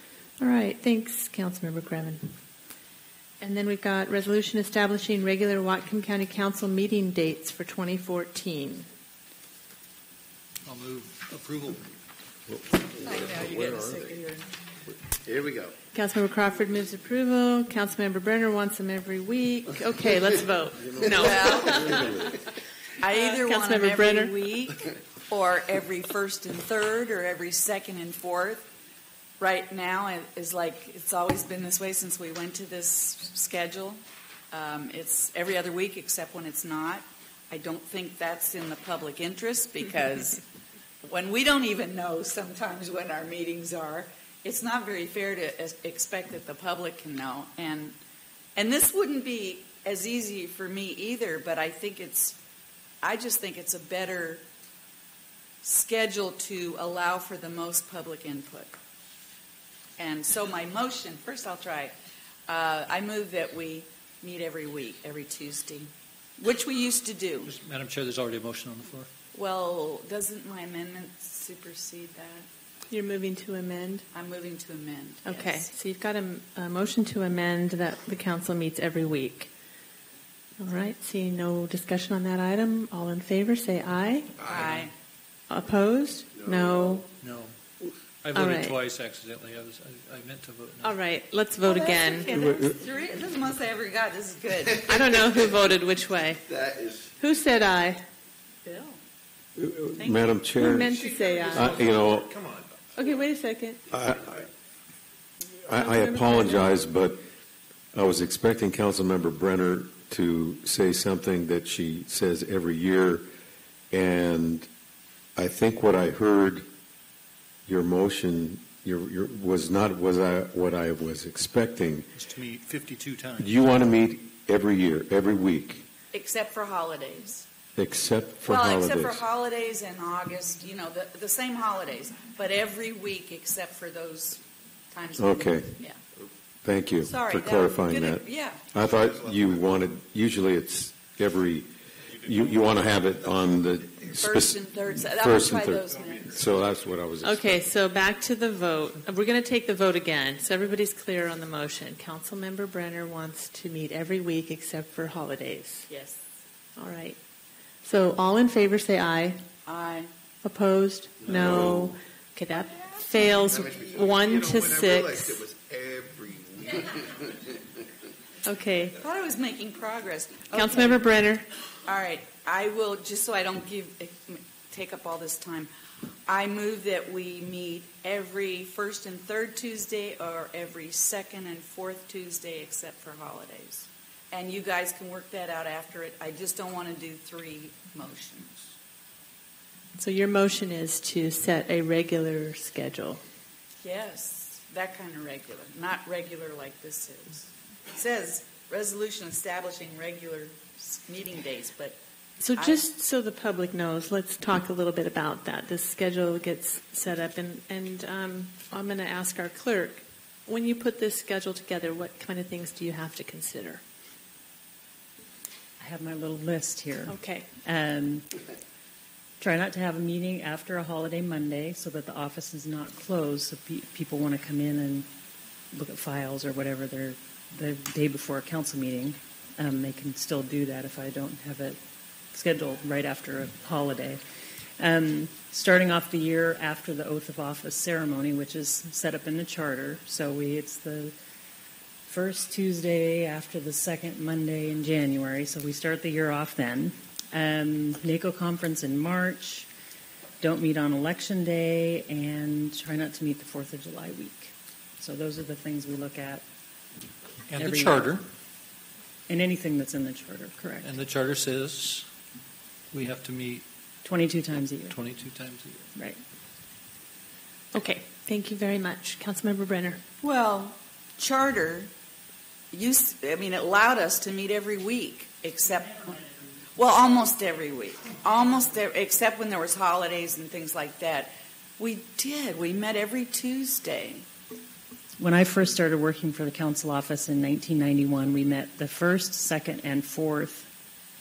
All right, thanks, Councilmember Kremen. And then we've got resolution establishing regular Watcom County Council meeting dates for 2014. I'll move approval. Here we go. Councilmember Crawford moves approval. Councilmember Brenner wants them every week. Okay, let's vote. No. Well, I either Uh, want them Councilmember every Brenner? week, or every first and third, or every second and fourth. Right now it is like it's always been this way since we went to this schedule. Um, it's every other week except when it's not. I don't think that's in the public interest because when we don't even know sometimes when our meetings are, it's not very fair to es- expect that the public can know. And and this wouldn't be as easy for me either, but I think it's I just think it's a better schedule to allow for the most public input. And so my motion, first I'll try, it. uh, I move that we meet every week, every Tuesday, which we used to do. Just- Madam Chair, there's already a motion on the floor. Well, doesn't my amendment supersede that? You're moving to amend? I'm moving to amend. Okay, yes. so you've got a, a motion to amend that the council meets every week. All right, seeing no discussion on that item, all in favor, say aye. Aye. Opposed? No. No. I All voted right. twice accidentally. I was, I- I meant to vote no. All right, let's vote Oh, that's again. okay. That's three- This is the most I ever got. This is good. I don't know who voted which way. That is, Who said aye? Bill. you. Madam Who Chair, meant to say aye? I- you Oh. know, Okay, wait a second. I, I I apologize, but I was expecting Councilmember Brenner to say something that she says every year, and I think what I heard, your motion, your, your, was not was I, what I was expecting. It's to me 52 times. You want to meet every year, every week, Except for holidays. except for well, holidays. except for holidays in August, you know, the, the same holidays, but every week except for those times. of the Okay. week. Yeah. Thank you Sorry. for that- clarifying good- that. Yeah. I thought you wanted, usually it's every, you, you want to have it on the. spec- First and third. So I'll first and try third. those minutes. So that's what I was. Okay, so back to the vote. We're going to take the vote again, so everybody's clear on the motion. Councilmember Brenner wants to meet every week except for holidays. Yes. All right. So all in favor, say aye. I. Opposed? No. Okay, that fails you one know, to when I realized it six. was every week. Okay. Thought I was making progress. Okay. Councilmember Brenner, All right, I will, just so I don't give, eh, take up all this time, I move that we meet every first and third Tuesday or every second and fourth Tuesday except for holidays. And you guys can work that out after it. I just don't want to do three motions. so your motion is to set a regular schedule. Yes, that kind of regular, not regular like this is. It says resolution establishing regular s- meeting days, but So I- just so the public knows, let's talk a little bit about that. This schedule gets set up, and, and um, I'm going to ask our clerk, when you put this schedule together, what kind of things do you have to consider? I have my little list here. Okay. Um, try not to have a meeting after a holiday Monday so that the office is not closed, so pe- people want to come in and look at files or whatever they're, the day before a council meeting. Um, they can still do that if I don't have it scheduled right after a holiday. Um, starting off the year after the oath of office ceremony, which is set up in the charter, so we it's the first Tuesday after the second Monday in January, so we start the year off then. Um, NACO conference in March, don't meet on election day, and try not to meet the 4th of July week. So those are the things we look at, And the every- charter, and anything that's in the charter, correct? and the charter says we have to meet 22 times a year, 22 times a year. right. Okay. Thank you very much. Councilmember Brenner. Well, charter, you, s- I mean, it allowed us to meet every week, except, well, almost every week. Almost, e- except when there was holidays and things like that. We did, we met every Tuesday. When I first started working for the council office in 1991, we met the first, second, and fourth